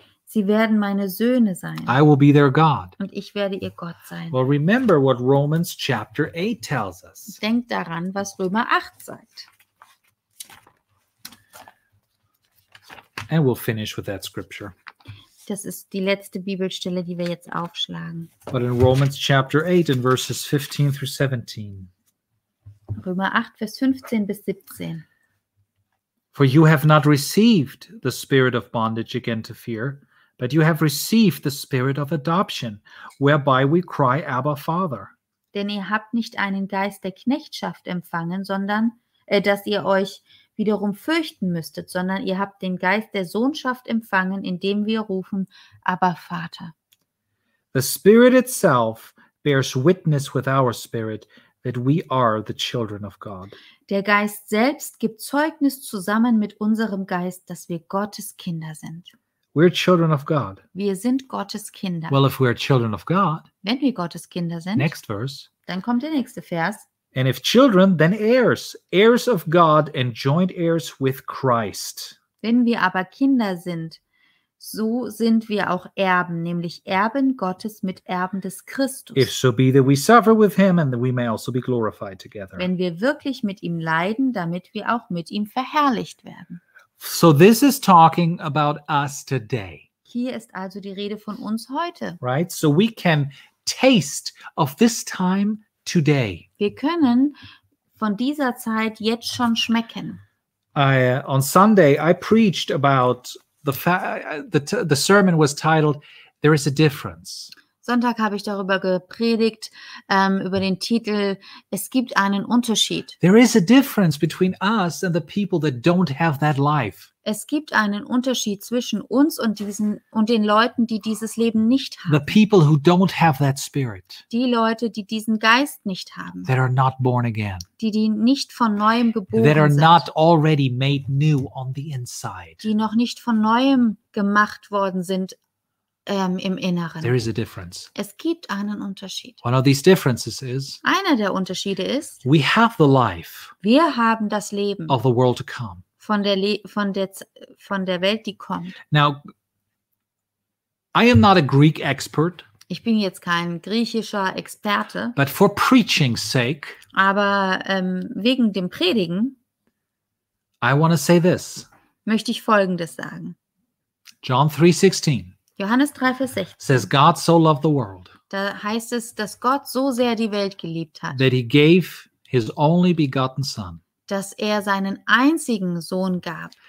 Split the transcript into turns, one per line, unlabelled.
Sie werden meine Söhne sein
I will be their God.
und ich werde ihr Gott sein.
Well, remember what Romans chapter 8 tells us.
Denkt daran, was Römer 8 sagt.
And we'll finish with that scripture.
Das ist die letzte Bibelstelle, die wir jetzt aufschlagen.
But in Romans chapter 8 and verses 15 through 17.
Römer 8, Vers 15 bis 17.
For you have not received the spirit of bondage again to fear, but you have received the spirit of adoption, whereby we cry, Abba, Father.
Denn ihr habt nicht einen Geist der Knechtschaft empfangen, sondern äh, dass ihr euch wiederum fürchten müsstet, sondern ihr habt den Geist der Sohnschaft empfangen, indem wir rufen, aber Vater.
The spirit itself bears witness with our spirit that we are the children of God.
Der Geist selbst gibt Zeugnis zusammen mit unserem Geist, dass wir Gottes Kinder sind.
We're children of God.
Wir sind Gottes Kinder.
Well, if we're children of God,
Wenn wir Gottes Kinder sind,
next verse.
dann kommt der nächste Vers.
And if children, then heirs, heirs of God and joint heirs with Christ.
Wenn wir aber Kinder sind, so sind wir auch Erben, nämlich Erben Gottes mit Erben des Christus.
If so be that we suffer with him, and that we may also be glorified together.
wenn wir wirklich mit ihm leiden, damit wir auch mit ihm verherrlicht werden.
So this is talking about us today,
Hier ist also die Rede von uns heute.
right? So we can taste of this time today.
Wir können von dieser Zeit jetzt schon schmecken.
I, uh, on Sunday, I preached about the fa- uh, the t- the sermon was titled "There is a difference,"
Sonntag habe ich darüber gepredigt, ähm, über den Titel Es gibt einen Unterschied.
There is a difference between us and the people that don't have that life.
Es gibt einen Unterschied zwischen uns und diesen und den Leuten, die dieses Leben nicht haben.
The people who don't have that spirit,
Die Leute, die diesen Geist nicht haben,
that are not born again,
die die nicht von neuem
that are
geboren
not
sind,
already made new on the inside.
die noch nicht von neuem gemacht worden sind ähm, im
There
Inneren.
is a difference.
Es gibt einen Unterschied.
One of these differences is
Einer der Unterschiede ist,
we have the life
wir haben das Leben
of the world to come.
von der Le von der Z- von der Welt, die kommt.
Now, I am not a Greek expert,
Ich bin jetzt kein griechischer Experte,
but for preaching's sake,
aber ähm, wegen dem Predigen
I want to say this.
möchte ich Folgendes sagen.
John 3:16
Johannes 3, Vers 16.
says God so loved the world
Da heißt es, dass Gott so sehr die Welt geliebt hat,
that he gave his only begotten son
dass er seinen einzigen Sohn gab,